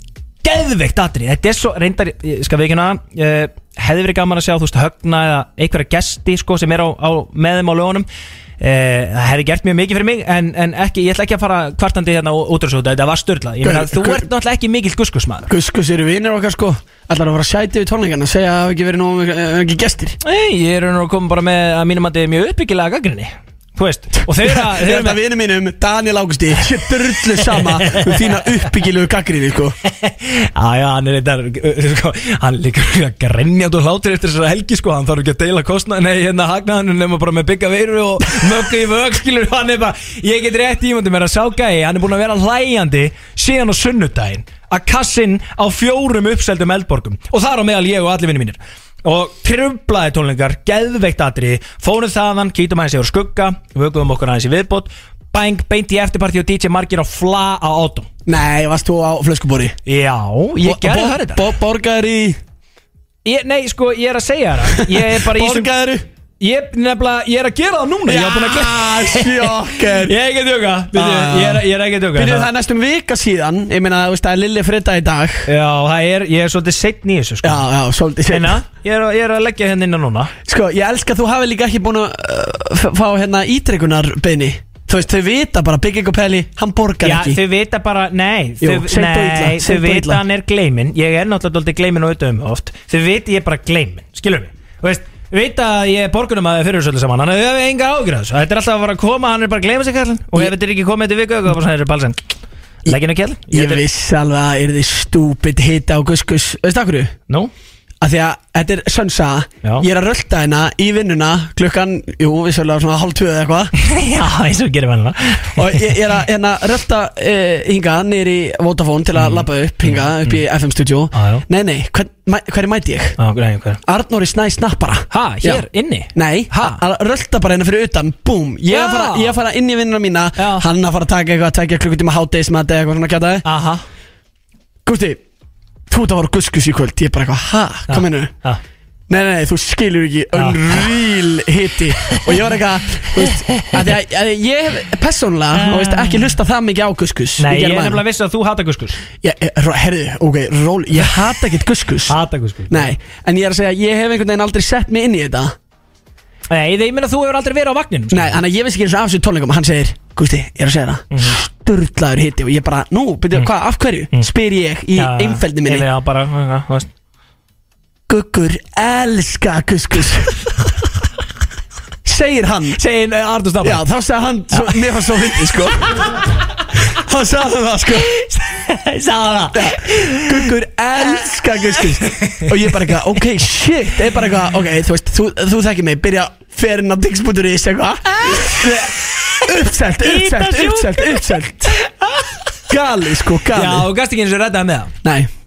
Geðveikt atrið, þetta er svo reyndar ég Skal við ekki hana uh, Hefði verið gaman að sjá, þú veist, högna eða einhverja gesti sko sem er á, á, með þeim á lögunum eh, það hefði gert mjög mikið fyrir mig en, en ekki, ég ætla ekki að fara kvartandi hérna og útrúsóta, þetta var störla ég meina, Hver- þú hver- ert náttúrulega ekki mikill guskusmaður Guskus eru vinnir okkar sko Allar að fara að sæti við tónleikana Segja að það hafi ekki verið nógu eh, ekki gestir Nei, ég er nú að koma bara með að mínum að þetta er mjög uppbyggilega gaggrinni Þú veist, og þeir eru Ég að- þeir held eru að með- vinnu Hérna, mínum, Daniel Águsti Ég drullu sama um þína uppbyggilegu gaggrinni sko Já, já, hann er eitthvað sko, hann er líka að grenja út og hlátur eftir þessari helgi sko, hann þarf ekki að deila kostna nei, hérna hagnaðanum nema bara með bygga veiru og möggu í vögg, skilur, hann er bara ég get rétt ímyndi mér að sá gæi, hann er búin að vera hlæjandi síðan á sunnudaginn að kassinn á fjórum uppseldum eldborgum og þar á meðal ég og allir vinni mínir og trublaði tónlingar, geðveikt atri fórum þaðan, kýtum aðeins yfir skugga vöguðum okkur aðeins í viðbót bang, beint í eftirparti og DJ Margir á fla á átum Nei, varst þú á flöskubori? Já, ég gerði það þetta Borgaður í Ég, nei, sko, ég er að segja þér það Ég er bara í þessum- Borgaður í Ég, nefnilega, ég er að gera það núna Ég er búin að Ah, gera sjokker. Ég er ekki að djóka byrju, Ah. ég, er, ég er ekki að djóka Byrjuðu það það- er næstum vika síðan Ég meina, þú veist, það er Lilli Fredda í dag Já, það er, ég er svolítið seitt í þessu, Já, sko já, svolítið Einna, ég er, að- ég er að leggja henni innan núna Sko, ég elska að þú hafi líka ekki búin að uh, f- fá hérna ítrekunar beini Þú veist, þau vita bara Bygging og Peli, hann borgar Já, ekki þau vita bara, nei Jú, Þau, seint og illa, nei, þau seint og vita illa. hann er gleimin Ég er náttúrulega dóldi gleimin og auðvitað um oft Þau vita ég er bara gleimin, skilur mig Þú veist, vita að ég er borgunum að fyrir þessu öllu saman Þannig að þau hefur enga ágjur þessu Þetta er alltaf að fara að koma, hann er bara að gleima sig kallin Og ef þetta er ekki komið til viku, þá er bara svona þetta er balsan Legginu kallin Ég vissi alveg að er þið stúpid hita á guskus Veist það hverju? Nú, Af því að þetta er sönsa Já. Ég er að rölda hérna í vinnuna Klukkan, jú, vissulega svona hálf tvöð eða eitthvað já, eins og hérna. gerir vanlega Og ég, ég er að hérna, rölda uh, hingað Nýr í Vodafone til Mm. að labba upp Hingað upp í FM studio Ah, Já, já. Nei, nei, hvern, mæ- hverju mæti ég? Á, hvernig, hvernig Arnóri Snæ snappara Ha, hér, inni? Nei, Ha? hann rölda bara hérna fyrir utan Búm, ég er að Já. fara, ég að fara inn í vinnuna mína Já. Hann að fara að taka eitthvað að tekja klukkutíma hátdeismat eða eitthvað svona kjátaði Aha Gústi, þú þetta var guskus í kvöld Ég er bara eitthvað, ha, hvað meinu? Ha. Nei, nei, nei, þú skilur ekki Unreal hiti Og ég var eitthvað, þú veist að því að, að Ég hef persónulega, þú veist, ekki hlusta það mikið á guskus Nei, ég er nefnilega viss að þú hata guskus nefnilega Herðu, eh, ok, ról, ég hata ekkert guskus Hata guskus Nei, en ég er að segja, ég hef einhvern veginn aldrei sett mig inn í þetta Nei, ég meina þú hefur aldrei verið á vagninum sko. Nei, þannig að ég vissi ekki eins og af þessu tónleikum Hann segir, Gusti, ég er að segja það mm Mhm. Sturlaður hitti og ég bara, nú, byrju, hvað, af hverju? Spyr ég í einfeldi minni Já, bara, já, þú veist Guggur elska kuskus Segir hann Segin Arnur Staffan Já, þá segir hann, svo, mér fannst svo hindi, sko Þá sagði hann það, sko sagði það Guggur elska kuskus Og ég bara eitthvað, ok, shit Ég bara eitthvað, ok, þú veist, þú, þú þekkir mig Byrja ferinn á dix.is eitthvað Uppselt, uppselt, uppselt, uppselt Gali, sko, Já, gali og gæst ekki eins og reddaði með það Nei,